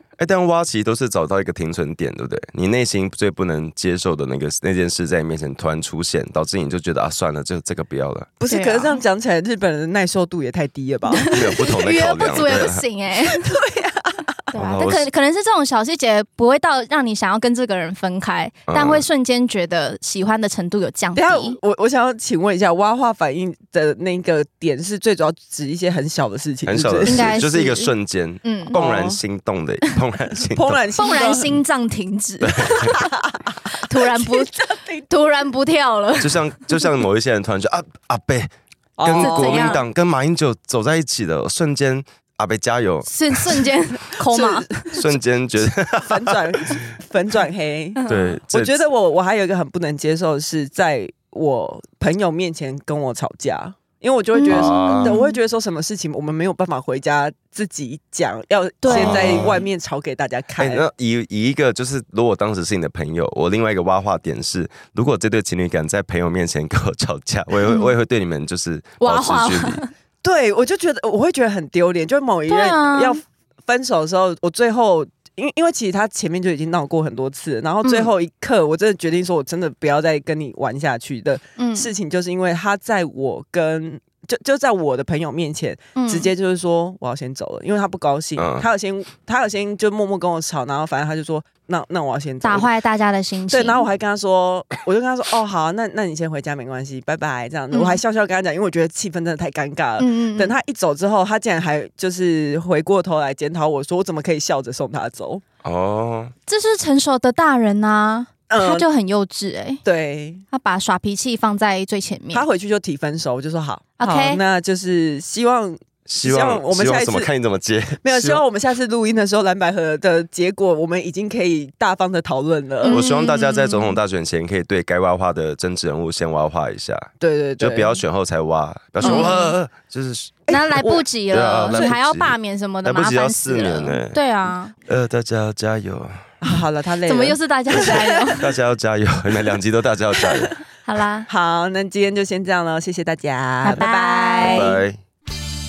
哎，但挖其实都是找到一个停损点，对不对？你内心最不能接受的那个那件事在你面前突然出现，导致你就觉得啊，算了，这这个不要了，不是，对啊可是这样讲起来，日本人的耐受度也太低了 吧？有不同的余考额不量。足也对不啊行哎、对呀、对好啊吧，但我可可能是这种小细节不会到让你想要跟这个人分开，嗯但会瞬间觉得喜欢的程度有降低等一。下我我想要请问一下，蛙化反应的那个点是最主要指一些很小的事情，很少是的不是应该事，就是一个是瞬间嗯，哦怦然心动的，怦然心动怦。然心怦然心脏停止， 突然不突然不跳了。就像就像某一些人突然就啊阿贝哦跟怎国民样党跟马英九走在一起的瞬间，阿贝加 油！瞬瞬间抠嘛，瞬间觉得反转粉转黑。对，我这觉得我我还有一个很不能接受的是，在我朋友面前跟我吵架，因为我就会觉得说，嗯对，我会觉得说什么事情我们没有办法回家自己讲，要对先在外面吵给大家哎、看。那以以一个就是，如果当时是你的朋友，我另外一个挖话点是，如果这对情侣敢在朋友面前跟我吵 架，我也会、我也会对你们就是挖保持话距离。对，我就觉得我会觉得很丢脸，就某一对任啊要分手的时候，我最后。因因为其实他前面就已经闹过很多次了，然后最嗯后一刻我真的决定说，我真的不要再跟你玩下去的嗯事情，就是因为他在我跟就就在我的朋友面前，嗯直接就是说我要先走了，因为他不高兴，嗯他有先他有先就默默跟我吵，然后反正他就说那那我要先走，打坏大家的心情。对，然后我还跟他说， 我就跟他说哦好啊、那那你先回家没关系，拜拜这样子，嗯我还笑笑跟他讲，因为我觉得气氛真的太尴尬了。嗯等他一走之后，他竟然还就是回过头来检讨我说我怎么可以笑着送他走， 哦，这就是成熟的大人呐、他嗯，就很幼稚哎、对他把耍脾气放在最前面他。回去就提分手，我就说好 OK 好，那就是希望希希望望我们希望下一什么次看你怎么 接，没有，希望望我们下次录音的时候，蓝百合的结果我们已经可以大方的讨论了。嗯我希望大家在总统大选前可以对该挖话的政治人物先挖话一下，对对对，就不要选后才挖，不要选后、嗯呃就是那来不及对啊了，来不及你还要罢免什么的，来不麻及要烦死四哎年了。呢、对啊，呃，大家要加油，啊好了，他累了。怎么又是大家加油？ 大家要加油， 你们两集都大家要加 油，好啦，好？那今天就先这样了，谢谢大家，拜拜拜拜。